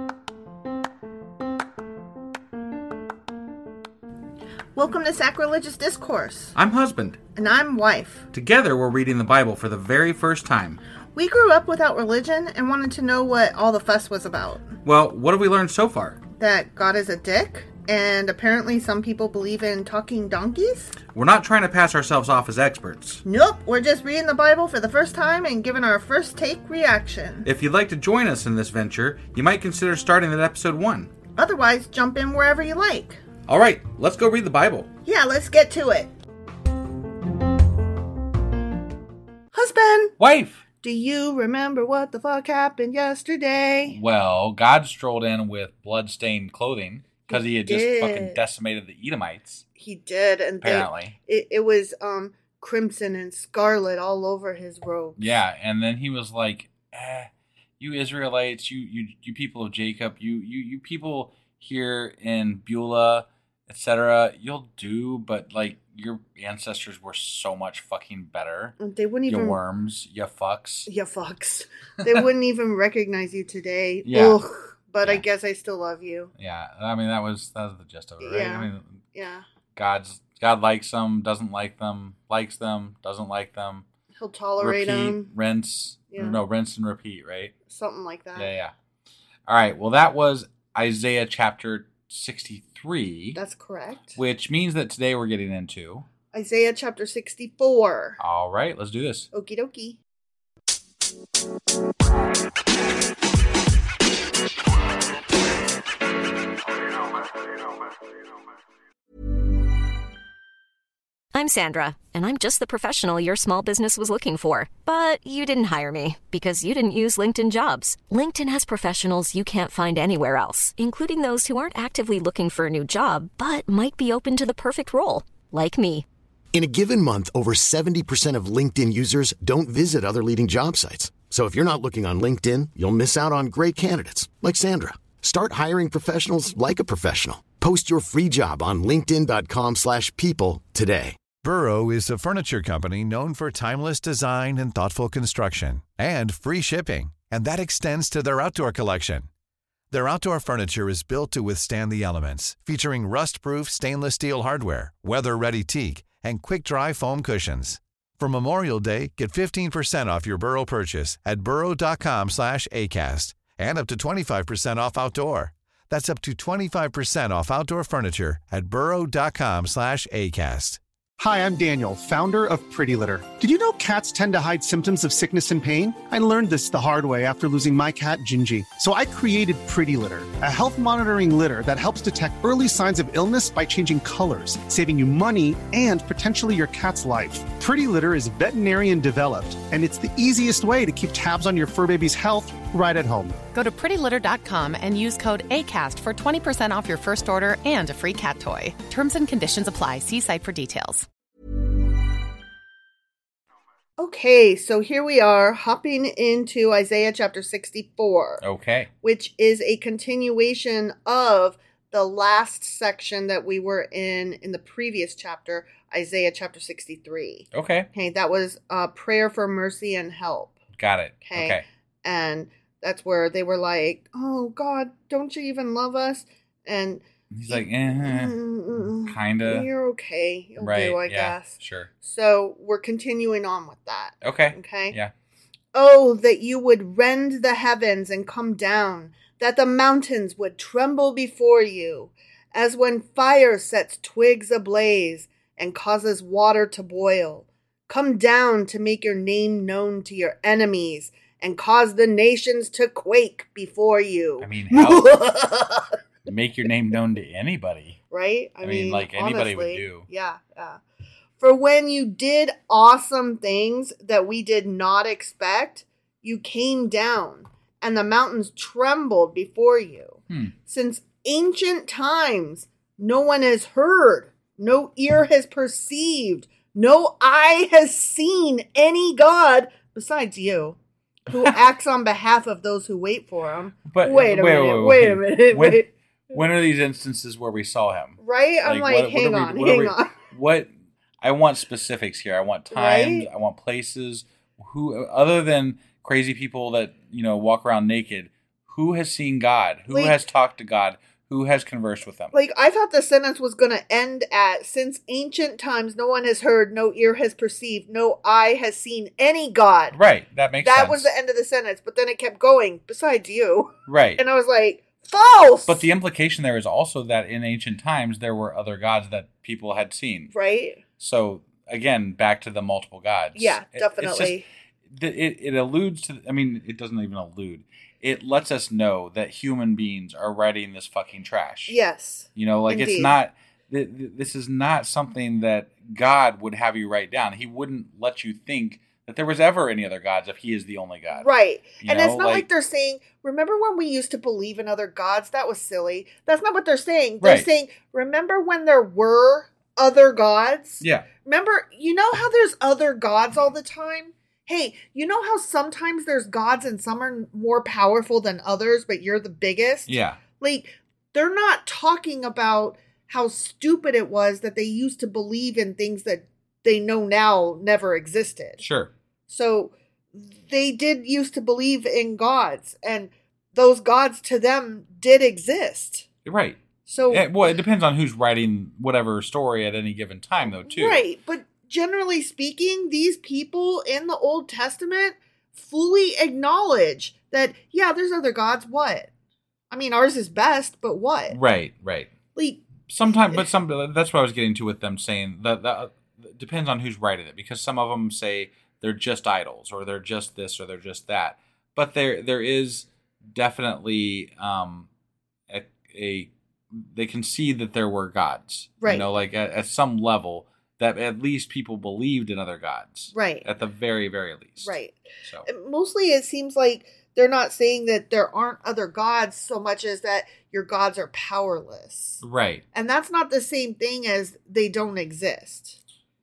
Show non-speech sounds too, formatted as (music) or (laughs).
Welcome to Sacrilegious Discourse, I'm husband. and I'm wife. Together we're reading the Bible for the very first time. We grew up without religion and wanted to know what all the fuss was about. Well, what have we learned so far? That God is a dick, and apparently some people believe in talking donkeys? We're not trying to pass ourselves off as experts. Nope, we're just reading the Bible for the first time and giving our first take reaction. If you'd like to join us in this venture, you might consider starting at episode 1. Otherwise, jump in wherever you like. All right, let's go read the Bible. Yeah, let's get to it. Husband, Wife! do you remember what the fuck happened yesterday? Well, God strolled in with blood-stained clothing because he had just He did. fucking decimated the Edomites. He did, and they- Apparently, it, it was um crimson and scarlet all over his robe. yeah. And then he was like, eh, "You Israelites, you you you people of Jacob, you you you people here in Beulah, etc. You'll do, but like your ancestors were so much fucking better. They wouldn't You even. worms, you fucks." You fucks. (laughs) They wouldn't even recognize you today. Yeah. Ugh, but I Yeah. guess I still love you. Yeah, I mean that was that was the gist of it, right? Yeah. I mean, Yeah. God's God likes them, doesn't like them, likes them, doesn't like them. He'll tolerate repeat, him. rinse. Yeah. No, rinse and repeat, right? Something like that. yeah, yeah. All right. Well, that was Isaiah chapter 63, That's correct. which means that today we're getting into. Isaiah chapter 64. All right, let's do this. Okie dokie. I'm Sandra, and I'm just the professional your small business was looking for. But you didn't hire me because you didn't use LinkedIn jobs. LinkedIn has professionals you can't find anywhere else, including those who aren't actively looking for a new job but might be open to the perfect role, like me. In a given month, over 70% of LinkedIn users don't visit other leading job sites. So if you're not looking on LinkedIn, you'll miss out on great candidates like Sandra. Start hiring professionals like a professional. Post your free job on linkedin.com/people slash people today. Burrow is a furniture company known for timeless design and thoughtful construction and free shipping, and that extends to their outdoor collection. Their outdoor furniture is built to withstand the elements, featuring rust-proof stainless steel hardware, weather-ready teak, and quick-dry foam cushions. For Memorial Day, get 15% off your Burrow purchase at burrow.com/acast and up to 25% off outdoor. That's up to 25% off outdoor furniture at burrow.com/acast. Hi, I'm Daniel, founder of Pretty Litter. Did you know cats tend to hide symptoms of sickness and pain? I learned this the hard way after losing my cat, Gingy. So I created Pretty Litter, a health monitoring litter that helps detect early signs of illness by changing colors, saving you money and potentially your cat's life. Pretty Litter is veterinarian developed, and it's the easiest way to keep tabs on your fur baby's health right at home. Go to prettylitter.com and use code ACAST for 20% off your first order and a free cat toy. Terms and conditions apply. See site for details. Okay, so here we are hopping into Isaiah chapter 64, Okay. which is a continuation of the last section that we were in in the previous chapter, Isaiah chapter 63. Okay. Okay, that was uh, prayer for mercy and help. Got it. Okay. Okay. And that's where they were like, oh, God, don't you even love us? And He's like, eh, eh, eh, kind of You're mm, okay. You'll right. do, I yeah, guess. sure. So we're continuing on with that. Okay. Okay. Yeah. Oh, that you would rend the heavens and come down, that the mountains would tremble before you, as when fire sets twigs ablaze and causes water to boil. Come down to make your name known to your enemies and cause the nations to quake before you. I mean, (laughs) how make your name known to anybody? right? I mean, like, anybody would do. Yeah, yeah. For when you did awesome things that we did not expect, you came down and the mountains trembled before you. Hmm. Since ancient times, no one has heard, no ear has perceived, no eye has seen any God besides you. (laughs) who acts on behalf of those who wait for him? But wait a minute! Wait, a minute! When, wait. when are these instances where we saw him? Right? I'm like, what- what hang are we- on, what are hang we- on. What I want specifics here. I want times. Right? I want places. Who other than crazy people that you know walk around naked? Who has seen God? Who Like- has talked to God? Who has conversed with them? Like I thought the sentence was going to end at since ancient times no one has heard, no ear has perceived, no eye has seen any god. right. That makes that sense. was the end of the sentence, but then it kept going besides you. Right. And I was like, false. But the implication there is also that in ancient times there were other gods that people had seen. right? So again, back to the multiple gods. Yeah, It- it's just- definitely. th- it, it alludes to i mean it doesn't even allude it lets us know that human beings are writing this fucking trash Yes. you know like it's Indeed. not th- th- this is not something that god would have you write down he wouldn't let you think that there was ever any other gods if he is the only god Right. You and know, it's not like, like- they're saying, remember when we used to believe in other gods? That was silly. That's not what they're saying. They're Right. saying, remember when there were other gods? yeah Remember, you know how there's other gods all the time? Hey, you know how sometimes there's gods and some are more powerful than others, but you're the biggest? yeah Like, they're not talking about how stupid it was that they used to believe in things that they know now never existed. sure So they did used to believe in gods, and those gods to them did exist. right So, Eh, well it depends on who's writing whatever story at any given time though too Right, but generally speaking, these people in the Old Testament fully acknowledge that yeah, there's other gods. What? I mean, ours is best, but what? right right Like, Sometimes, but some that's what I was getting to with them saying that that depends on who's writing it because some of them say they're just idols or they're just this or they're just that. But there there is definitely um a, a they concede that there were gods, Right. You know, like at, at some level that at least people believed in other gods, Right. At the very very least, right. So Mostly, it seems like they're not saying that there aren't other gods so much as that your gods are powerless, right, and that's not the same thing as they don't exist.